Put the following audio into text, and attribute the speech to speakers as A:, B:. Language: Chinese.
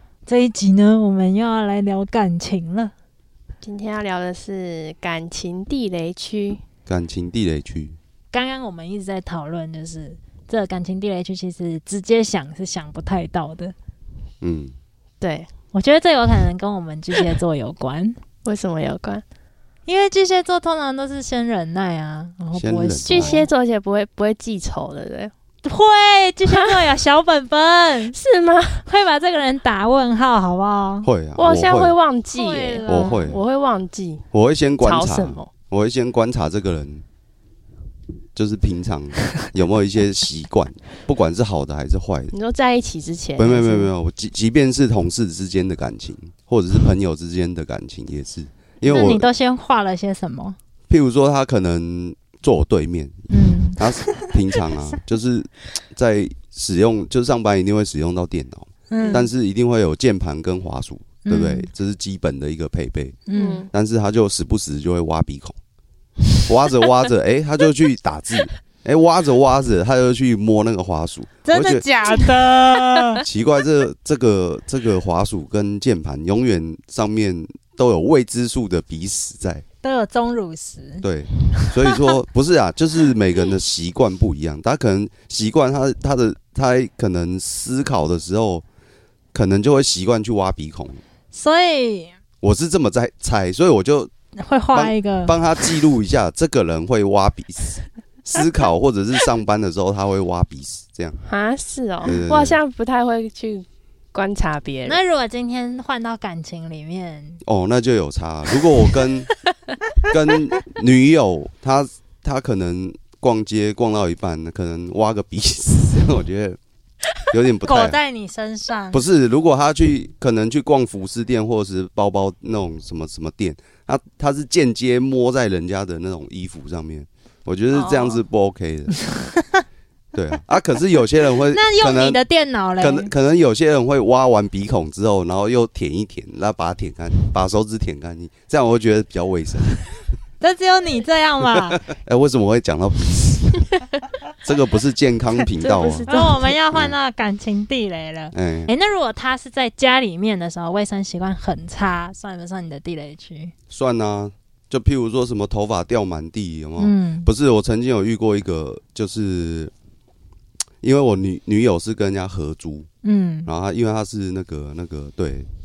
A: 这一集呢，我们又要来聊感情了。
B: 今天要聊的是感情地雷区，
C: 感情地雷区，
A: 刚刚我们一直在讨论，就是这感情地雷区，其实直接想是想不太到的。
C: 嗯，
B: 对，
A: 我觉得这有可能跟我们巨蟹座有关，
B: 为什么有 关？
C: 啊
A: 因为巨蟹座通常都是先忍耐啊，然后不
C: 先
A: 会
C: 忍耐
B: 巨
A: 巨
B: 蟹座而且不会不会记仇的，对，，
A: 会巨蟹座有小本本
B: 是吗？
C: 啊
A: 会把这个人打问号，好不好？
C: 会啊，
B: 我好像会
C: 会，
B: 忘记
A: 会
B: 耶、
A: 啦
C: 我会，
B: 我会忘记
C: 我会先观
B: 吵
C: 察
B: 什，
A: 哦
B: 么。
C: 我会先观察这个人，就是平 常有没有一些习惯，不管是好的还是坏的。
B: 你说在一起之前，
C: 没有没有没有
B: 还
C: 没
B: 是，
C: 有，我即即便是同事之间的感情，或者是朋友之间的感情，也是，因为
A: 那
C: 我
A: 你都先画了些什么？
C: 譬如说他可能坐我对面，
A: 嗯，
C: 他是平 常啊，就是在使用，就是上班一定会使用到电脑，
A: 嗯
C: 但是一定会有键盘跟滑鼠，对不对
A: 嗯？
C: 这是基本的一个配备。
A: 嗯，
C: 但是他就时不时就会挖鼻孔，挖着挖着，哎、他就去打字，哎、挖着挖着，他就去摸那个滑鼠。
A: 真
C: 我
A: 的
C: 就觉
A: 假 的？
C: 得奇怪，这这个这个滑鼠跟键盘永远上面都有未知数的鼻屎在，
A: 都有钟乳石，
C: 对，所以说不是啊，就是每个人的习惯不一样，他可能习惯他他的他可能思考的时候，可能就会习惯去挖鼻孔。
A: 所以
C: 我是这么在猜，所以我就
A: 会画一个。
C: 帮他记录一下，这个人会挖鼻屎，思考或者是上班的时候他会挖鼻屎，这样
B: 啊，是哦、
C: 对对对
B: 我好像不太会去观察别人。
A: 那如果今天换到感情里面，
C: 哦，那就有差。如果我跟 跟女友，她她可能逛街逛到一半，可能挖个鼻屎，我觉得有点不
A: 狗
C: 太好。
A: 在你身上，
C: 不是，如果他去可能去逛服饰店或者是包包那种什么什么店，他他是间接摸在人家的那种衣服上面，我觉得这样是不 OK 的。对啊，啊，可是有些人会
A: 哦 那用
C: 可
A: 你
C: 能
A: 的电脑嘞
C: 可？能可能有些人会挖完鼻孔之后，然后又舔一舔，然后把它舔干，把手指舔干净，这样我会觉得比较卫生。
A: 那只有你这样 吧。
C: 哎、为什么会讲到鼻屎？这个不是健康频道
B: 这
C: 啊
B: 不是。
A: 然后我们要换到感情地雷了。
C: 哎、
A: 哎、那如果他是在家里面的时候，卫生习惯很差，算不算你的地雷区？
C: 算啊，就譬如说什么头发掉满地，有没有？
A: 嗯，
C: 不是，我曾经有遇过一个，就是因为我女女友是跟人家合租，
A: 嗯，
C: 然后她因为她是那个那个对